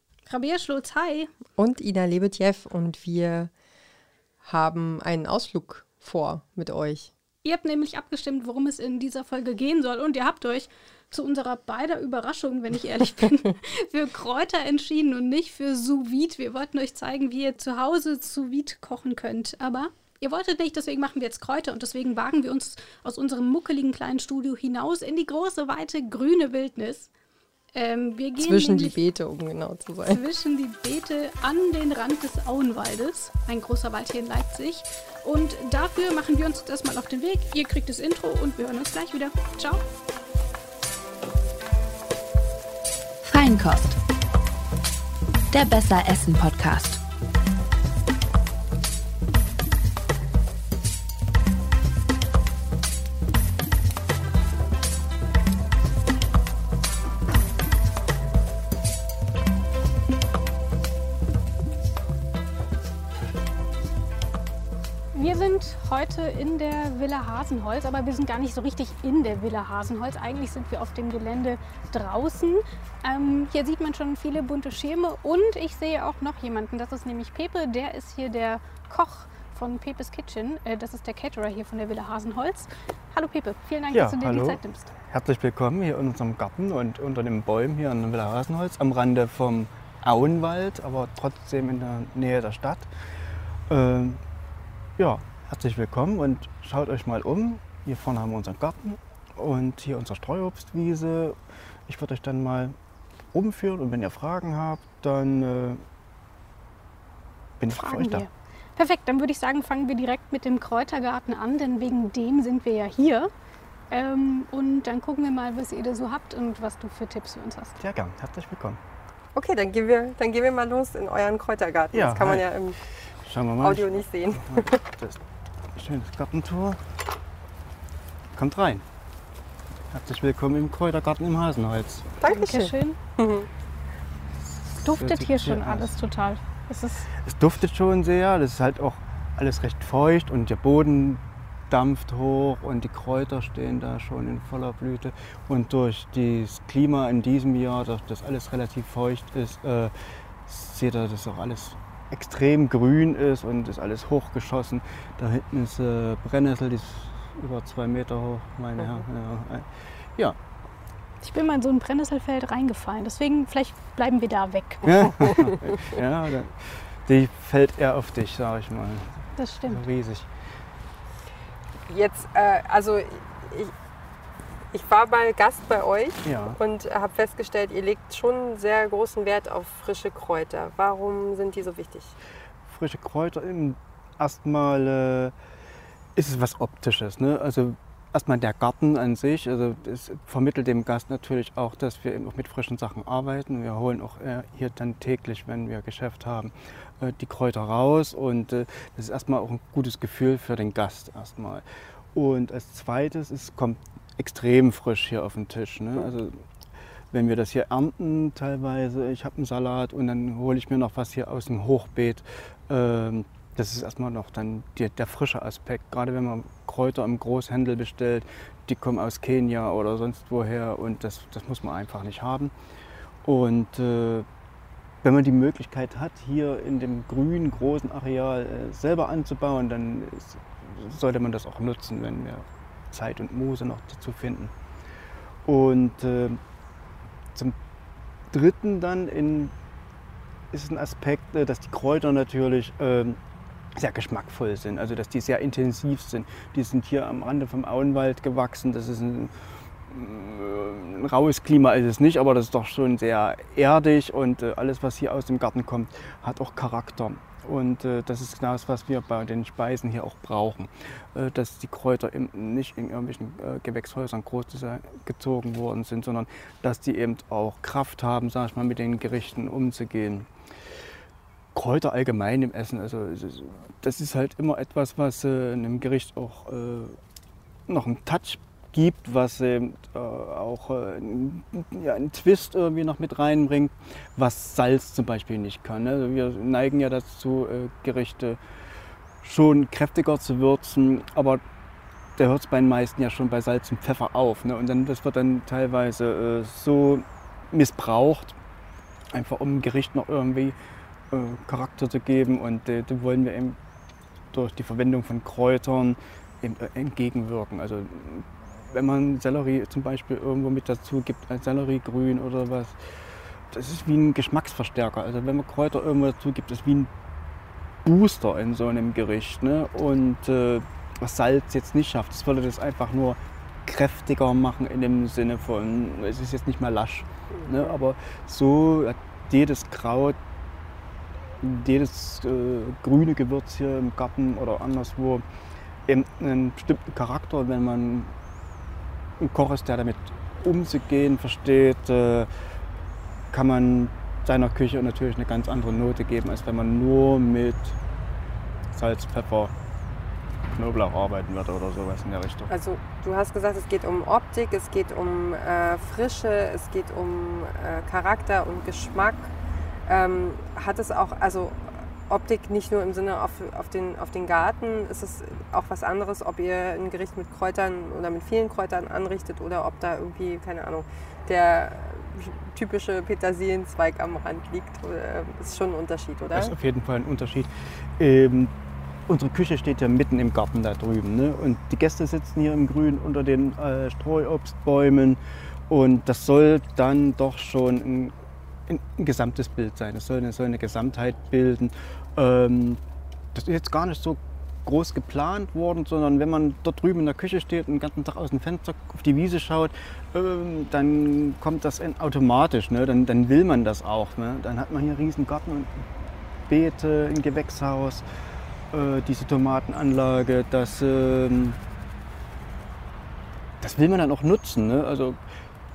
Rabia Schlotz, hi. und Ina Lebetjew und wir haben einen Ausflug vor mit euch. Ihr habt nämlich abgestimmt, worum es in dieser Folge gehen soll und ihr habt euch zu unserer beider Überraschung, wenn ich ehrlich bin, für Kräuter entschieden und nicht für sous -Vide. Wir wollten euch zeigen, wie ihr zu Hause sous kochen könnt, aber ihr wolltet nicht, deswegen machen wir jetzt Kräuter und deswegen wagen wir uns aus unserem muckeligen kleinen Studio hinaus in die große, weite, grüne Wildnis. Ähm, wir gehen Zwischen die Beete, um genau zu sein. zwischen die Beete an den Rand des Auenwaldes. Ein großer Wald hier in Leipzig. Und dafür machen wir uns jetzt erstmal auf den Weg. Ihr kriegt das Intro und wir hören uns gleich wieder. Ciao. Feinkost. Der Besser Essen Podcast. Wir sind heute in der Villa Hasenholz, aber wir sind gar nicht so richtig in der Villa Hasenholz. Eigentlich sind wir auf dem Gelände draußen. Ähm, hier sieht man schon viele bunte Schirme und ich sehe auch noch jemanden. Das ist nämlich Pepe, der ist hier der Koch von Pepes Kitchen. Äh, das ist der Caterer hier von der Villa Hasenholz. Hallo Pepe, vielen Dank, Ja, dass du dir hallo. die Zeit nimmst. Herzlich willkommen hier in unserem Garten und unter den Bäumen hier in Villa Hasenholz am Rande vom Auenwald, aber trotzdem in der Nähe der Stadt. Ähm, ja, herzlich willkommen und schaut euch mal um. Hier vorne haben wir unseren Garten und hier unsere Streuobstwiese. Ich würde euch dann mal umführen und wenn ihr Fragen habt, dann äh, bin ich für euch da. wir. Perfekt, dann würde ich sagen, fangen wir direkt mit dem Kräutergarten an, denn wegen dem sind wir ja hier. Ähm, und dann gucken wir mal, was ihr da so habt und was du für Tipps für uns hast. Sehr gern, herzlich willkommen. Okay, dann gehen wir, dann gehen wir mal los in euren Kräutergarten. Ja, das kann man ja im Schauen wir mal. Audio nicht sehen. Das ist ein schönes Gartentor. Kommt rein. Herzlich willkommen im Kräutergarten im Hasenholz. Dankeschön. Dankeschön. Es duftet hier schon aus. alles total. Es ist Es duftet schon sehr, das ist halt auch alles recht feucht und der Boden dampft hoch und die Kräuter stehen da schon in voller Blüte. Und durch das Klima in diesem Jahr, dass das alles relativ feucht ist, äh, seht ihr, dass auch alles extrem grün ist und ist alles hochgeschossen. Da hinten ist äh, Brennnessel, die ist über zwei Meter hoch, meine Herren. Ja, äh, ja, Ich bin mal in so ein Brennnesselfeld reingefallen, deswegen vielleicht bleiben wir da weg. ja, die fällt eher auf dich, sage ich mal. Das stimmt. So riesig. Jetzt, äh, also ich, ich war mal Gast bei euch Ja. und habe festgestellt, ihr legt schon sehr großen Wert auf frische Kräuter. Warum sind die so wichtig? frische Kräuter. Erstmal äh, ist es was Optisches. Ne? Also erstmal der Garten an sich. Also es vermittelt dem Gast natürlich auch, dass wir eben auch mit frischen Sachen arbeiten. Wir holen auch äh, hier dann täglich, wenn wir Geschäft haben, äh, die Kräuter raus. Und äh, das ist erstmal auch ein gutes Gefühl für den Gast erstmal. Und als zweites, es kommt extrem frisch hier auf den Tisch. Ne? Also wenn wir das hier ernten teilweise, ich habe einen Salat und dann hole ich mir noch was hier aus dem Hochbeet. Ähm, das ist erstmal noch dann die, der frische Aspekt. Gerade wenn man Kräuter im Großhändel bestellt, die kommen aus Kenia oder sonst woher und das, das muss man einfach nicht haben. Und äh, wenn man die Möglichkeit hat, hier in dem grünen, großen Areal äh, selber anzubauen, dann ist, sollte man das auch nutzen, wenn wir Zeit und Muße noch dazu finden. Und äh, zum Dritten dann in, ist ein Aspekt, äh, dass die Kräuter natürlich ähm, sehr geschmackvoll sind, also dass die sehr intensiv sind. Die sind hier am Rande vom Auenwald gewachsen. Das ist ein, äh, ein raues Klima ist es nicht, aber das ist doch schon sehr erdig und äh, alles, was hier aus dem Garten kommt, hat auch Charakter. Und äh, das ist genau das, was wir bei den Speisen hier auch brauchen. Äh, dass die Kräuter eben nicht in irgendwelchen äh, Gewächshäusern großgezogen worden sind, sondern dass die eben auch Kraft haben, sag ich mal, mit den Gerichten umzugehen. Kräuter allgemein im Essen, also das ist halt immer etwas, was äh, einem Gericht auch äh, noch einen Touch gibt, was eben, äh, auch äh, einen, ja, einen Twist irgendwie noch mit reinbringt, was Salz zum Beispiel nicht kann. Also wir neigen ja dazu, äh, Gerichte schon kräftiger zu würzen, aber da hört es bei den meisten ja schon bei Salz und Pfeffer auf. Ne? Und dann, das wird dann teilweise äh, so missbraucht, einfach um dem Gericht noch irgendwie äh, Charakter zu geben. Und äh, da wollen wir eben durch die Verwendung von Kräutern äh, entgegenwirken. Also wenn man Sellerie zum Beispiel irgendwo mit dazu gibt, ein Selleriegrün oder was, das ist wie ein Geschmacksverstärker. Also wenn man Kräuter irgendwo dazu gibt, ist wie ein Booster in so einem Gericht. Ne? Und äh, was Salz jetzt nicht schafft, das würde das einfach nur kräftiger machen in dem Sinne von, es ist jetzt nicht mehr lasch. Ne? Aber so hat jedes Kraut, jedes äh, grüne Gewürz hier im Garten oder anderswo eben einen bestimmten Charakter. Wenn man ein Koch ist, der damit umzugehen versteht, äh, kann man seiner Küche natürlich eine ganz andere Note geben, als wenn man nur mit Salz, Pfeffer, Knoblauch arbeiten würde oder sowas in der Richtung. Also du hast gesagt, es geht um Optik, es geht um äh, Frische, es geht um äh, Charakter und Geschmack. Ähm, hat es auch, also Optik nicht nur im Sinne auf, auf, den, auf den Garten, ist es auch was anderes, ob ihr ein Gericht mit Kräutern oder mit vielen Kräutern anrichtet oder ob da irgendwie, keine Ahnung, der typische Petersilienzweig am Rand liegt. Das ist schon ein Unterschied, oder? Das ist auf jeden Fall ein Unterschied. Ähm, unsere Küche steht ja mitten im Garten da drüben. Ne? Und die Gäste sitzen hier im Grün unter den äh, Streuobstbäumen. Und das soll dann doch schon ein, ein, gesamtes Bild sein. Es soll soll eine Gesamtheit bilden. Ähm, das ist jetzt gar nicht so groß geplant worden, sondern wenn man dort drüben in der Küche steht und den ganzen Tag aus dem Fenster auf die Wiese schaut, ähm, dann kommt das automatisch. Ne? Dann, dann, will man das auch. Ne? Dann hat man hier einen riesen Garten und Beete, ein Gewächshaus, äh, diese Tomatenanlage. Das, äh, das will man dann auch nutzen. Ne? Also